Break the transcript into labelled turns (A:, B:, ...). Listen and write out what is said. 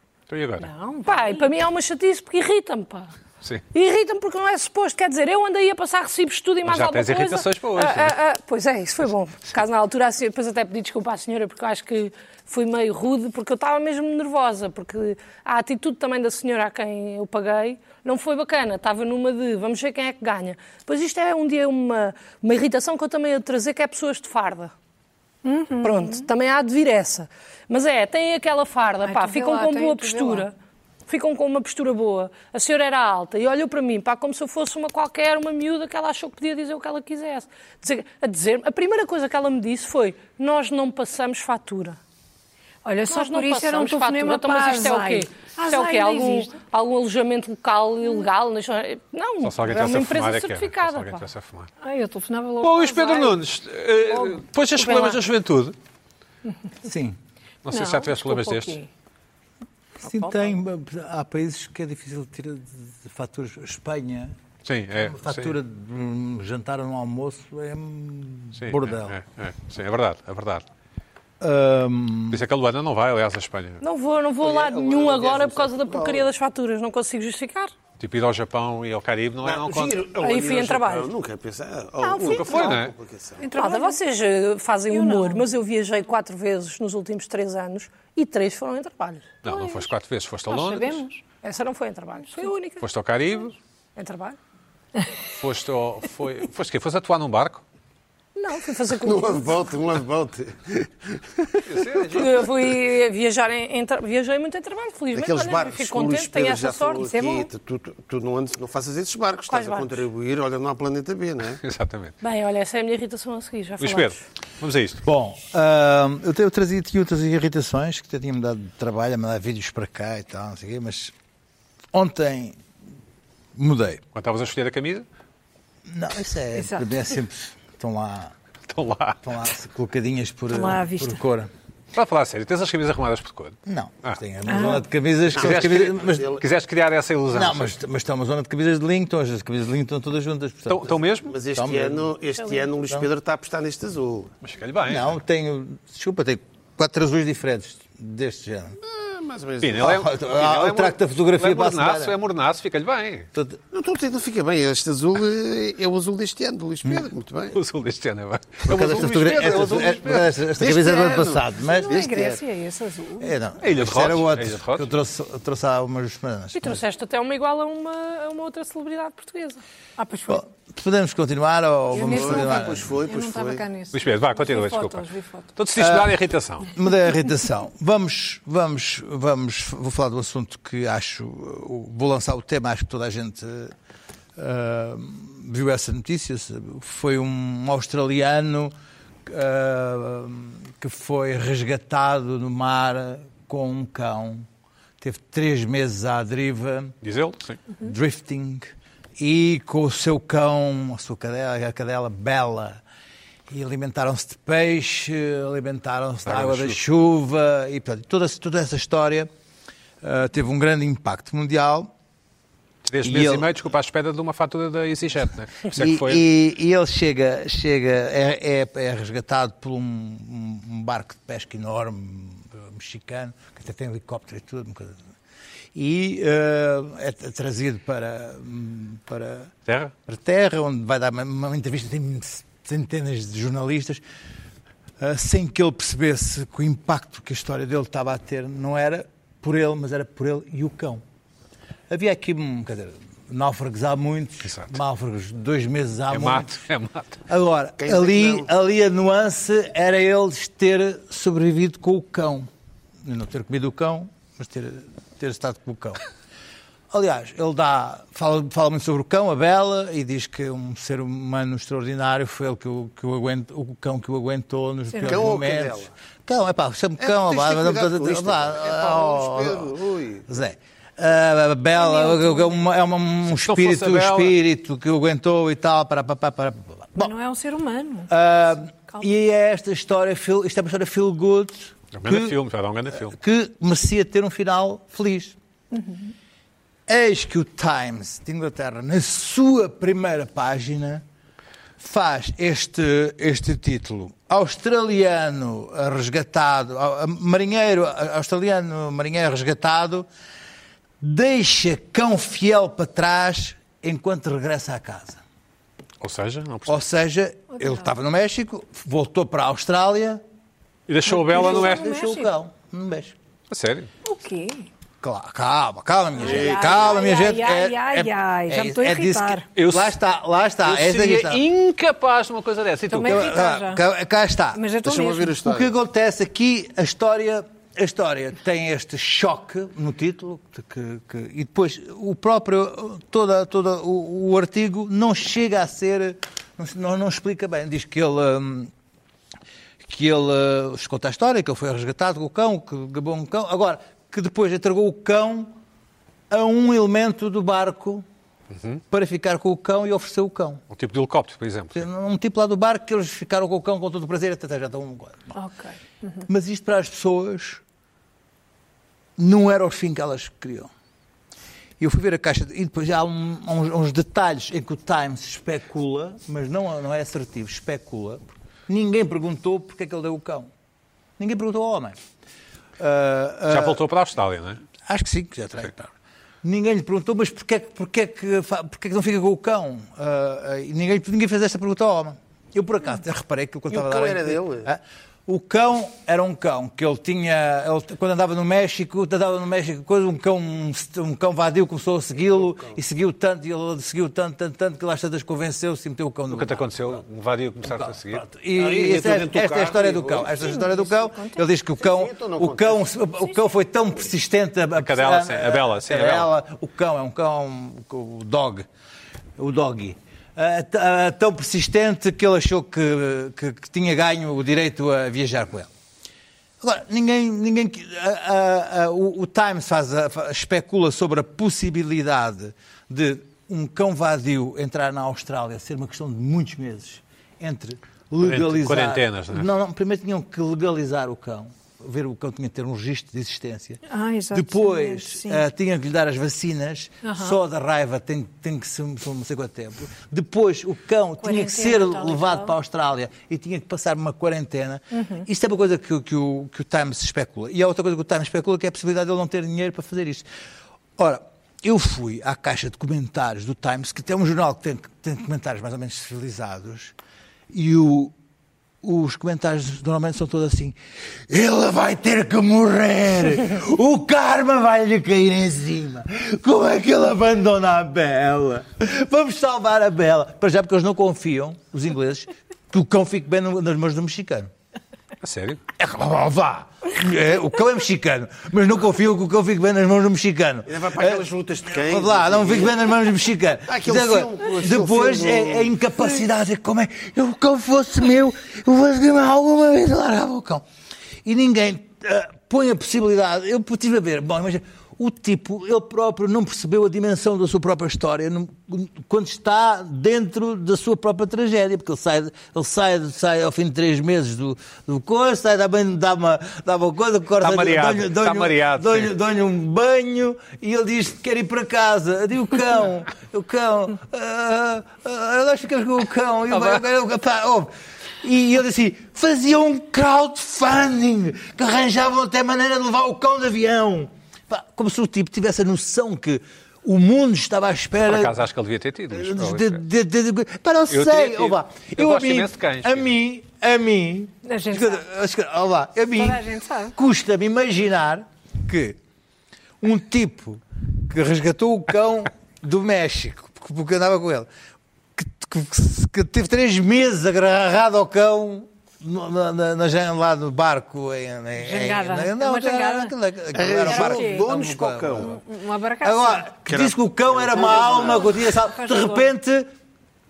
A: Então e agora?
B: Não,
C: Pá, e para mim é uma chatice porque irrita-me, pá.
A: Sim.
C: Irrita-me porque não é suposto. Quer dizer, eu andei a passar recibos de tudo e mais
A: já
C: alguma
A: tens
C: coisa.
A: irritações para hoje,
C: Ah,
A: não é?
C: ah, ah, pois é, isso foi bom. Por acaso, na altura, assim, depois até pedi desculpa à senhora porque eu acho que fui meio rude, porque eu estava mesmo nervosa, porque a atitude também da senhora a quem eu paguei não foi bacana. Estava numa de vamos ver quem é que ganha. Pois isto é um dia uma, uma irritação que eu também ia trazer, que é pessoas de farda. Pronto, também há de vir essa. Mas é, têm aquela farda,
B: Uhum. Ai,
C: pá,
B: tu vê
C: ficam
B: lá,
C: com
B: tem-
C: boa
B: tu vê
C: postura. Ficam com uma postura boa. A senhora era alta e olhou para mim, pá, como se eu fosse uma qualquer, uma miúda que ela achou que podia dizer o que ela quisesse. Dizer- a dizer a primeira coisa que ela me disse foi: Nós não passamos fatura.
B: Olha, só
C: Nós não
B: por isso era um
C: passamos fatura.
B: telefonema
C: Então,
B: para
C: mas isto é o quê?
B: A
C: Isto é o
B: Azai
C: quê?
B: não
C: Algum,
B: existe.
C: algum alojamento local ilegal? Não,
A: Só se alguém
C: é
A: tivesse
C: uma
A: a fumar
C: empresa
A: é que era. Só se
C: certificada.
A: alguém
C: pá.
A: tivesse a fumar.
B: Ai, eu telefonava logo.
A: Bom,
B: para
A: Luís Pedro
D: é-
B: Azai.
A: Nunes, eh, depois dos
B: Desculpem
A: problemas
B: lá.
A: da juventude,
E: Sim.
A: não sei
B: Não,
A: se já tiveste problemas
B: desculpa o
A: destes.
B: quê?
E: Sim, tem. Há países que é difícil tirar de- de faturas. Espanha,
A: Sim, é.
E: uma fatura de um jantar ou um almoço é um
A: sim, sim,
E: bordel.
A: É, é, é. Sim, é verdade, é verdade.
E: Ahm,
A: Por isso é que a Luana não vai, aliás, à Espanha.
C: Não vou, não vou a
F: Aliás,
C: lado nenhum
F: aliás,
C: agora
F: não
C: por causa
F: sei.
C: da porcaria das faturas. Não consigo justificar.
A: Tipo, ir ao Japão e ao Caribe não é não conta.
F: giro,
C: Aí
F: eu
C: fui em
F: não-
C: trabalho.
F: eu Nunca pensei... Oh,
C: Não, fui
A: em trabalho.
F: complicação.
C: Malta, vocês eh, fazem humor, mas eu viajei quatro vezes nos últimos três anos e três foram em trabalho.
A: Não, não foste quatro vezes, foste a
B: Nós
A: Londres,
B: sabemos.
C: Essa não foi em trabalho. Foi a única.
A: foste ao Caribe,
C: Em trabalho?
A: foste ao. Foi, foste quê? Foste atuar num barco?
C: Não, fui fazer
F: Um
C: comigo.
F: love boat, um love boat.
C: Eu fui viajar em, em tra- viajei muito em trabalho, felizmente.
F: Aqueles
C: olha,
F: barcos que
C: fico
F: o Luís
C: contente, tenho
F: Pedro
C: essa
F: já
C: sorte,
F: falou
C: isso é bom.
F: aqui, tu, tu- tu não, andes- não faças esses barcos,
C: Quais
F: estás a
C: barcos?
F: contribuir, olha, não há planeta B, não é?
A: Exatamente.
C: Bem, olha, essa é a minha irritação a seguir, já
A: Luís
C: falámos.
A: Pedro, vamos a isto.
E: Bom, ahm, eu, te- eu trazia aqui outras irritações que até tinha-me dado trabalho a mandar vídeos para cá e tal, não sei o quê, mas ontem mudei.
A: Quando estavas a escolher a camisa,
E: Não, isso é,
B: Exato.
E: para mim é sempre. Estão lá,
A: estão então lá.
E: estão lá colocadinhas por,
B: Estão lá à
E: eh,
B: vista.
E: por cor.
A: Para falar a sério, tens as camisas arrumadas por cor.
E: Não,
A: Ah.
E: tem a zona de camisas que são as
A: Quiseste,
E: camisas. Mas,
A: cri- quiseste criar essa ilusão.
E: não, mas, mas está uma zona de camisas de Lincoln, as camisas de Lincoln estão todas juntas. portanto-
A: Estão, estão Então, mesmo?
F: Mas este
E: Toma.
F: ano, este ano o Luís Pedro está a apostar neste azul.
A: Mas fica-lhe bem.
E: Não, tenho. Desculpa, tenho quatro azuis diferentes deste género.
F: Ah, mais ou menos.
A: Pina, ele é,
E: Ah,
A: Pina,
E: ah,
A: ele é
E: eu trago-te a fotografia
A: ele é
E: para a
A: mornaço,
E: semana.
A: É mornaço, fica-lhe bem.
E: Portanto,
F: Não estou a dizer, não fica bem. Este azul eh, é o azul deste ano, do Luís Pedro. Muito bem.
A: O azul deste ano é bem. É
E: Por
A: o azul
E: acaso esta,
A: Luís
E: fotogra-
A: Pedro, é o
E: esta-
A: azul Luís
E: esta-
A: Pedro.
E: esta- esta
F: Este
E: camisa é do ano
F: ano.
E: passado, mas.
B: Não é Grécia, é esse azul.
E: É, não.
A: É Ilha de
E: Este era
A: Rodos,
E: outro
A: é Ilha de
E: que
A: Rodos.
E: eu trouxe, eu trouxe há umas semanas.
C: E trouxeste até uma igual a uma, a uma outra celebridade portuguesa.
B: Ah, pois foi.
E: Bom, podemos continuar ou
B: Eu
E: vamos
B: nesse não
E: continuar?
B: estava.
F: Pois foi,
B: eu
F: pois
B: não estava
F: foi. Então
B: cá nisso.
A: Luís Pedro, vá, continua,
B: vi fotos,
A: desculpa.
B: Vi fotos.
A: Então decidiste
E: Ah.
A: dar a irritação.
E: Mudei é a irritação. Vamos, vamos, vamos. Vou falar do assunto que acho. uh, Vou lançar o tema, acho que toda a gente uh, viu essa notícia. se- Foi um australiano uh, que foi resgatado no mar com um cão. Teve três meses à deriva.
A: Diz ele? Sim.
E: drifting e com o seu cão, a sua cadela, a cadela Bela. E alimentaram-se de peixe, alimentaram-se da água da chuva e portanto, toda, toda essa história ah, teve um grande impacto mundial.
A: Três
E: E
A: meses
E: ele-
A: e meio, desculpa, à espera de uma fatura da EasyJet, né? Por isso é
E: E,
A: que foi.
E: e- e ele chega, chega é, é- é resgatado por um, um- um barco de pesca enorme eh, mexicano, que até tem helicóptero e tudo. uma coisa- assim. E eh, é tra- trazido para, hum, para,
A: Terra?
E: para terra, onde vai dar uma, uma entrevista, tem centenas de jornalistas, ah, sem que ele percebesse que o impacto que a história dele estava a ter não era por ele, mas era por ele e o cão. Havia aqui, hum, quer dizer, náufragos há muitos,
A: Exato.
E: náufragos dois meses há
A: É
E: muitos.
A: mato, é mato.
E: Agora,
F: Quem é que
E: ali,
F: não?
E: ali a nuance era eles ter sobrevivido com o cão. de não ter comido o cão, mas ter, ter estado com o cão. Aliás, ele dá, fala, fala muito sobre o cão, a Bela, e diz que um ser humano extraordinário foi ele que o, que o, aguent, o cão que o aguentou nos piores
F: Cão ou
E: momentos.
F: cadela?
E: Cão, é pá, chama-me
F: É,
E: cão,
F: tens
E: vá,
F: de ter
E: vá,
F: cuidado
E: vá,
F: com isto,
E: vá,
F: é pá,
E: ó,
F: Luís
E: ó,
F: Pedro, ui.
E: Zé. Ah, a Bela é uma- é uma- um
A: não fosse
E: espírito,
A: a Bela-
E: espírito que o aguentou e tal, para, para, para, para, para.
B: Mas não é um ser humano.
E: Ah,
B: Calma.
E: e é esta história, feel- isto é uma história feel good
A: É um grande
E: que,
A: filme, já dá um grande filme.
E: que merecia ter um final feliz. Uhum. Eis que o Times de Inglaterra, na sua primeira página, faz este, este título. Australiano resgatado, ah, marinheiro, ah, australiano marinheiro resgatado, deixa cão fiel para trás enquanto regressa à casa.
A: Ou seja, não percebo.
E: Ou seja, ele estava no México, voltou para a Austrália,
A: E deixou a Bela no
B: Não,
A: México.
E: deixou o
B: México?
E: cão no México.
A: A sério.
B: O quê?
E: Cla- Calma, calma, minha gente.
B: ai,
E: calma,
B: ai,
E: minha
B: ai,
E: gente. É,
B: ai, ai, ai, já me estou a
E: disso
B: irritar.
E: que-
A: Eu
E: lá
A: se-
E: está, lá está.
A: Eu
E: é isso que
A: seria
E: está.
A: incapaz de uma coisa dessa. E tu?
F: é
B: Também- irritar
E: Ah, cá, cá está.
B: Mas eu então estou
F: Deixa-me ouvir a
B: Então mesmo.
E: O que
F: história.
E: acontece aqui, a história, a história tem este choque no título de que- que- e depois o próprio, toda, toda o, o artigo não chega a ser, não, se- não, não explica bem. Diz que ele hum, que ele hum, conta a história, que ele foi resgatado com o cão, que gabou um cão, agora que depois entregou o cão a um elemento do barco
F: Uhum.
E: para ficar com o cão e ofereceu o cão.
A: Um tipo de helicóptero, por exemplo.
E: Um tipo lá do barco que eles ficaram com o cão com todo o prazer, até já estão um
B: Ok.
E: mas isto para as pessoas não era o fim que elas queriam. E Eu fui ver a caixa de- e depois há um- há uns, há uns detalhes em que o Times especula, mas não, não é assertivo, especula. Ninguém perguntou porque é que ele deu o cão. Ninguém perguntou ao homem. Ah, ah,
A: Já voltou para a Austrália, não é?
E: Acho que sim, que já terá ido. Ninguém lhe perguntou, mas porquê, porquê, que, fa- porquê que não fica com o cão? Ah, ah, e ninguém, ninguém fez esta pergunta ao homem. Eu, por acaso, até reparei que o
F: E o
E: estava a
F: cão
E: dar a-
F: era dele?
E: Ah, o cão era um cão que ele tinha. ele- quando andava no México, andava no México, coisa, um cão, um, um cão vadio começou a segui-lo e seguiu tanto, e ele seguiu tanto, tanto, tanto, que lá às tantas convenceu-se e meteu o cão no
A: Nunca te aconteceu? Um vadio começar a seguir?
E: Pronto. E,
F: Ah, e
E: e esta,
F: entrou dentro do
E: esta é a
F: carro
E: história
F: e
E: do cão.
F: foi.
E: Esta é a história do cão. Ele diz que o cão,
F: sim, então não
E: o cão, o cão foi tão persistente. A, a,
A: cadela, sim, a Bela, sim, a Bela.
E: O cão é um cão, o dog, o doggy. Ah, t- ah, tão persistente que ele achou que, que- que tinha ganho o direito a viajar com ele. Agora, ninguém. ninguém que- a- a- a- o, o Times faz a- fa- especula sobre a possibilidade de um cão vadio entrar na Austrália ser uma questão de muitos meses entre legalizar.
A: quarentenas, não é?
E: não, não, primeiro tinham que legalizar o cão, ver o cão tinha que ter um registro de existência.
B: Ah, exatamente,
E: Depois
B: sim.
E: ah, tinham que lhe dar as vacinas, só da raiva tem, tem que ser são não sei quanto tempo. Depois o cão tinha que ser
B: Quarentena, tal e
E: levado
B: qual.
E: para a Austrália e tinha que passar uma quarentena.
B: Uhum.
E: Isto é uma coisa que, o- que o, que o Times especula. E há outra coisa que o Times especula que é a possibilidade de ele não ter dinheiro para fazer isto. Ora, eu fui à caixa de comentários do Times, que tem um jornal que tem, que tem comentários mais ou menos civilizados, e o- os comentários normalmente são todos assim: ele vai ter que morrer, o karma vai lhe cair em cima. Como é que ele abandona a Bela? Vamos salvar a Bela. Para já, porque eles não confiam, os ingleses, que o cão fique bem no- nas mãos do mexicano.
A: A sério?
E: É, vá, vá. É, o cão é mexicano, mas não confio que o cão fique bem nas mãos do mexicano. É,
F: Ainda vai para aquelas lutas de cães,
E: Vamos lá, não
F: assim.
E: fique bem nas mãos do mexicano.
F: Há aquele
E: Diz agora,
F: filme, aquele
E: depois
F: filme do-
E: é, é a incapacidade. Como é? Eu, o cão fosse meu, eu vou esgrimar alguma vez e largava o cão. E ninguém ah, põe a possibilidade. Eu estive a ver, bom, imagina. O tipo, ele próprio não percebeu a dimensão da sua própria história não- quando está dentro da sua própria tragédia, porque ele sai, ele sai, sai ao fim de três meses do, do curso, sai, dá, bem, dá, uma, dá uma coisa, corta
A: Tá mareado,
E: dou-lhe-
A: está
E: dou-lhe-
A: mareado,
E: dou-lhe-
A: sim.
E: dou-lhe um banho e ele diz que quer ir para casa. Eu digo, o cão, o cão, ah, ah, nós ficamos com o cão.
A: Tá
E: E, o banho- pá, ouve. E ele assim, fazia um crowdfunding, que arranjavam até maneira de levar o cão de avião. Pá, como se o tipo tivesse a noção que o mundo estava à
A: Por
E: espera
A: acaso acho que ele devia ter tido. mas é-
E: de,
A: provavelmente-
E: de, de, de- pá, não
A: teria
E: sei,
A: tido.
E: ó vá.
A: Eu
E: a
A: gosto
E: mim-
A: imenso de cães,
E: A
A: filho.
E: mim, a mim,
B: A gente
E: escuta, escuta, ó vá, a mim,
B: Toda a gente sabe.
E: custa-me imaginar que um tipo que resgatou o cão do México, porque- porque andava com ele, que, que- que teve três meses agarrado ao cão, no- na, na, na janela lá do barco. Em, em,
C: Jangada.
E: em-
C: É
E: não,
C: uma
E: aquilo era,
C: jangada.
E: aquilo era, aquilo era um
C: Arranjou
E: barco.
F: donos
E: Não,
F: para o cão.
B: Uma barcaça.
E: Agora, que disse que o cão era uma alma, que tinha sal- de repente,